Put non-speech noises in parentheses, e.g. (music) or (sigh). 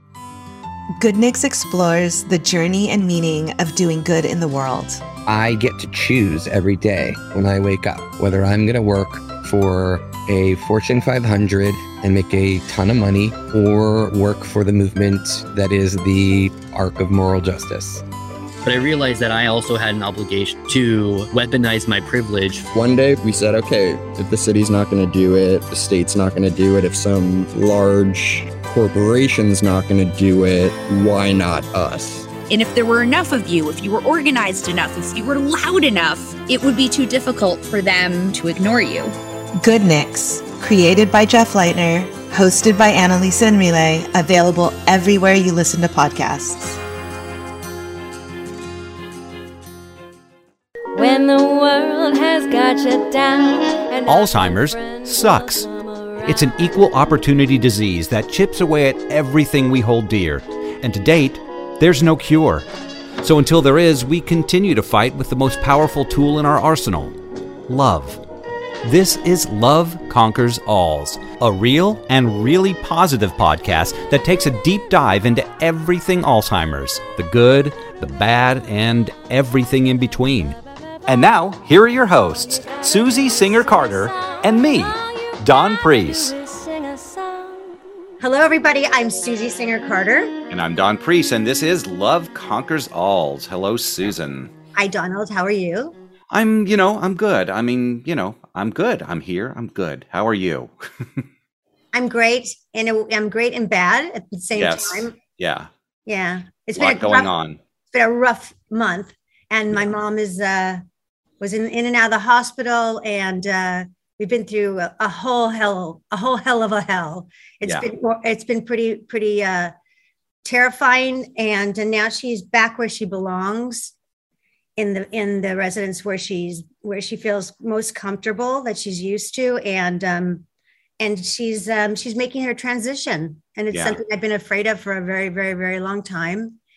Goodnix explores the journey and meaning of doing good in the world. I get to choose every day when I wake up whether I'm going to work for a Fortune 500 and make a ton of money or work for the movement that is the arc of moral justice. But I realized that I also had an obligation to weaponize my privilege. One day we said, okay, if the city's not going to do it, the state's not going to do it, if some large corporation's not going to do it, why not us? And if there were enough of you, if you were organized enough, if you were loud enough, it would be too difficult for them to ignore you. Good Goodnix, created by Jeff Leitner, hosted by Annalisa and Relay, available everywhere you listen to podcasts. When the world has got you down. Alzheimer's sucks. It's an equal opportunity disease that chips away at everything we hold dear. And to date, there's no cure. So until there is, we continue to fight with the most powerful tool in our arsenal love. This is Love Conquers Alz, a real and really positive podcast that takes a deep dive into everything Alzheimer's the good, the bad, and everything in between. And now, here are your hosts, Susie Singer Carter and me, Don Priest. Hello, everybody. I'm Susie Singer Carter. And I'm Don Priest, and this is Love Conquers Alz. Hello, Susan. Hi, Donald. How are you? I'm, you know, I'm good. I mean, you know, I'm good. I'm here. I'm good. How are you? (laughs) I'm great, and I'm great and bad at the same yes. time. Yeah. Yeah. It's a been a going rough, on. It's been a rough month, and my mom is uh was in, in and out of the hospital, and uh, we've been through a, a, whole hell, a whole hell of a hell. It's yeah. been it's been pretty pretty uh, terrifying, and, and now she's back where she belongs in the in the residence where she's where she feels most comfortable that she's used to, and um, and she's um, she's making her transition, and it's yeah. something I've been afraid of for a very very very long time,